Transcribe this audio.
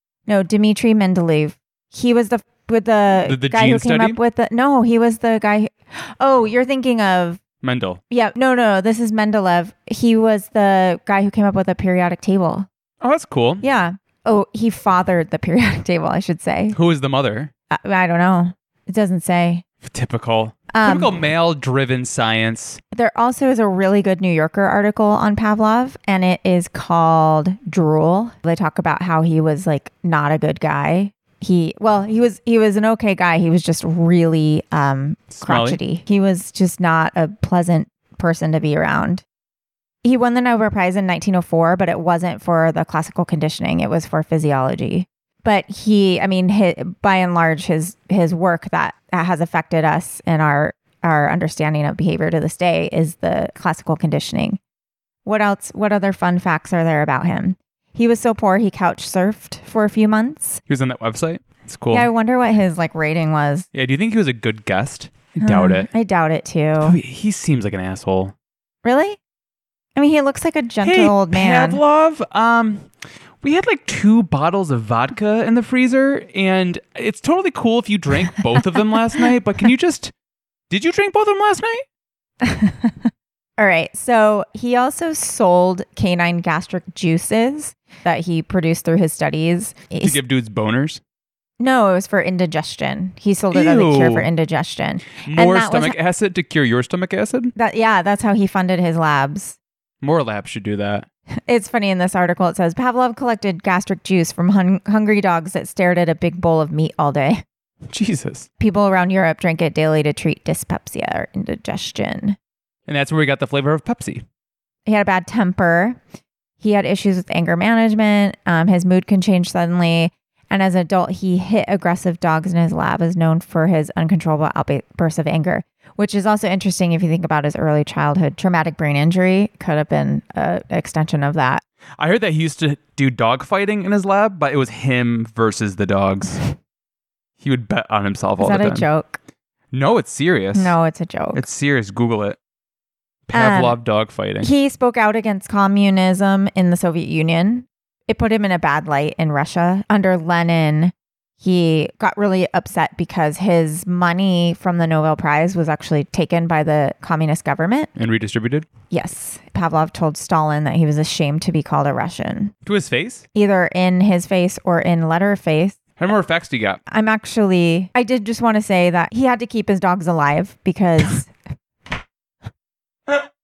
No, Dmitry Mendeleev. He was the with the, The- the guy gene who came study? up with the no. He was the guy. Who, oh, you're thinking of Mendel. yeah. No, no, this is Mendeleev. He was the guy who came up with the periodic table. Oh, that's cool. Yeah. Oh, he fathered the periodic table. I should say. Who is the mother? I, I don't know. It doesn't say. Typical. Um, Typical male driven science. There also is a really good New Yorker article on Pavlov, and it is called Drool. They talk about how he was like not a good guy. He well, he was he was an okay guy. He was just really um Smelly. crotchety. He was just not a pleasant person to be around. He won the Nobel Prize in 1904, but it wasn't for the classical conditioning. It was for physiology. But he, I mean, hi by and large, his his work that, that has affected us and our our understanding of behavior to this day is the classical conditioning. What else? What other fun facts are there about him? He was so poor he couch surfed for a few months. He was on that website. It's cool. Yeah, I wonder what his like rating was. Yeah, do you think he was a good guest? I doubt Um, it. Oh, I doubt it But too. He he seems like an asshole. Really? I mean, he looks like a gentle hey, old man. Pavlov, um, we had like two bottles of vodka in the freezer, and it's totally cool if you drank both of them last night, but can you just. Did you drink both of them last night? All right. So he also sold canine gastric juices that he produced through his studies. To give dudes boners? no, it was for indigestion. He sold it as a cure Ew. for indigestion. More that was- stomach acid to cure your stomach acid? That yeah, that's how he funded his labs. More labs should do that. It's funny in this article, it says Pavlov collected gastric juice from hun- hungry dogs that stared at a big bowl of meat all day. Jesus. People around Europe drink it daily to treat dyspepsia or indigestion. And that's where we got the flavor of Pepsi. He had a bad temper. He had issues with anger management. Um, his mood can change suddenly. And as an adult, he hit aggressive dogs in his lab, is known for his uncontrollable outbursts of anger, which is also interesting if you think about his early childhood. Traumatic brain injury could have been an extension of that. I heard that he used to do dog fighting in his lab, but it was him versus the dogs. He would bet on himself Is all that the a time. joke? No, it's serious. No, it's a joke. It's serious. Google it. Um, Pavlov dog fighting. He spoke out against communism in the Soviet Union. It put him in a bad light in Russia. Under Lenin, he got really upset because his money from the Nobel Prize was actually taken by the communist government. and redistributed Yes, Pavlov told Stalin that he was ashamed to be called a Russian, to his face. either in his face or in letter face. How many more facts do you got? I'm actually, I did just want to say that he had to keep his dogs alive because